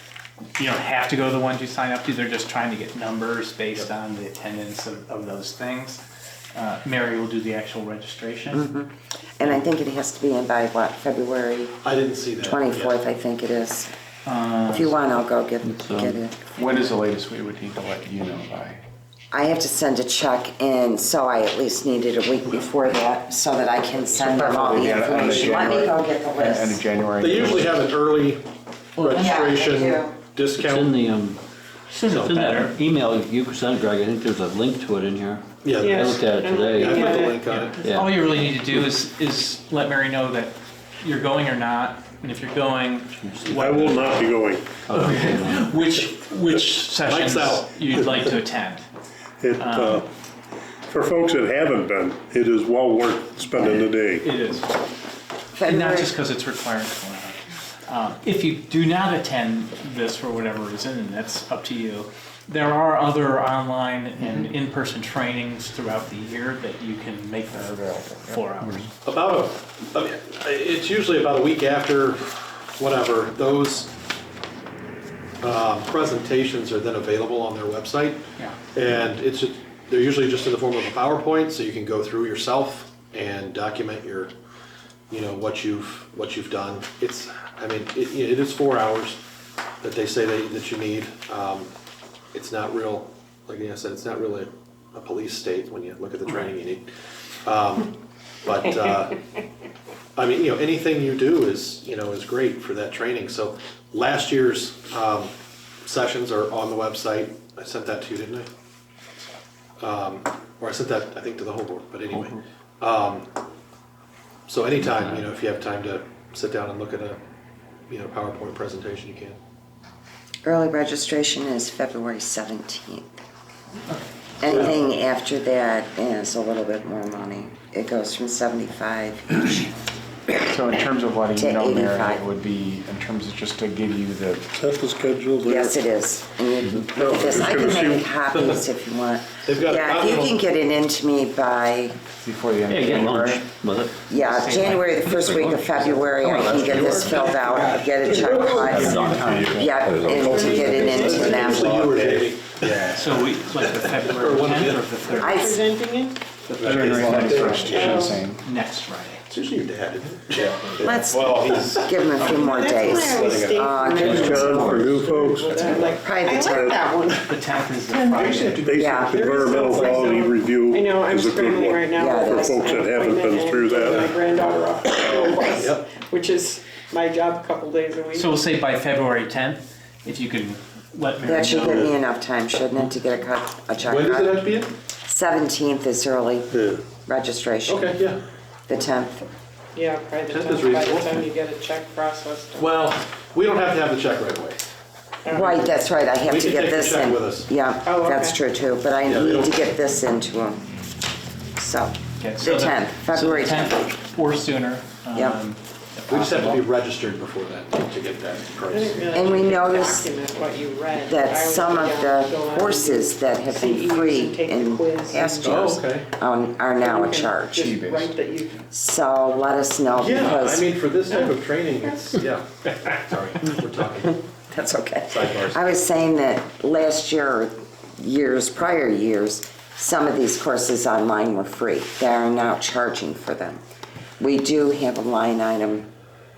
you don't have to go to the ones you sign up to, they're just trying to get numbers based on the attendance of, of those things. Uh, Mary will do the actual registration. And I think it has to be in by what, February I didn't see that. twenty-fourth, I think it is. If you want, I'll go get, get it. Um, When is the latest we would need to let you know by? I have to send a check in, so I at least need it a week before that, so that I can send them all the End of information. Let me go January- get the End of list. January? They usually have an early Yeah, registration they It's in discount. the, um, Still it's in better. that email you sent Greg, I think there's a link to it in here. Yeah, I yeah, looked at it I put today. the link on it. Yeah. All you really need to do is, is let Mary know that you're going or not, and if you're going, I will not be going. which, which sessions out. you'd like to attend. It, uh, for folks that haven't been, it is well worth spending the day. It is, and not February, just because it's required. for it. Um, If you do not attend this for whatever reason, and that's up to you, there are other online and in-person trainings throughout the year that you can make the four hours. About, a- I mean, it's usually about a week after, whatever, those uh, presentations are then available on their website. Yeah. And it's, they're usually just in the form of a PowerPoint, so you can go through yourself and document your, you know, what you've, what you've done. It's, I mean, it, it is four hours that they say that, that you need. Um, It's not real, like I said, it's not really a police state when you look at the training you need. Um, But, uh, I mean, you know, anything you do is, you know, is great for that training. So last year's um, sessions are on the website. I sent that to you, didn't I? Um, Or I sent that, I think, to the whole board, but anyway. Um, So anytime, you know, if you have time to sit down and look at a, you know, PowerPoint presentation, you can. early registration is February seventeenth. Anything after that is a little bit more money. It goes from seventy-five So in terms of letting To you know, Mary, 85. it would be, in terms of just to give you the, That's the schedule there. Yes, it is. And you Oh, can look at this. I can make copies if you want. They've got a Yeah, if you copy. can get it into me by, before the end Yeah, of get lunch January. with it. yeah, January, the first week of February, I can get this filled out, get a check cut. Yeah, and to get it into Usually you them. or Jamie. So we, like the February Or one of the 10th or other. the 30th, I, presenting it? January thirty-first, you should have seen. next Friday. It's usually your dad, isn't it? let's Well, he's. give them a few more That's days. where I always stay Uh, Ah, give from there. them some John, more. for new folks, I'm like, Probably I the like tenth. that one. The 10th is the Friday. basic Yeah. environmental quality review I know, I'm is a good scrambling one. right now. Yeah, with for my folks that son haven't been appointment through and that. My granddaughter off to Columbus, Yep. which is my job a couple days a week. So we'll say by February 10th, if you can let Mary That should give know. me enough time, shouldn't it, to get a cut, a check When does it have cut? to be in? Seventeenth is early registration, Okay, yeah. the tenth. Yeah, probably the That is time, by the reasonable. time you get a check processed. Well, we don't have to have the check right away. Right, that's right, I have We to can get take the this check in. with us. Yeah, Oh, that's okay. true too, but I Yeah, they need to don't- get this into them. So, Okay, the so tenth, so the February 10th tenth. Or sooner. Yep. um, if We just have to be possible. registered before that to get that price. And we noticed That some of the courses that have been free in past Oh, years okay. um, are now a charge. Gee, Right, that you, So let us know Yeah, I because, mean, for this type of training, it's, yeah. Sorry, we're talking that's okay. sidebars. I was saying that last year, years, prior years, some of these courses online were free. They are now charging for them. We do have a line item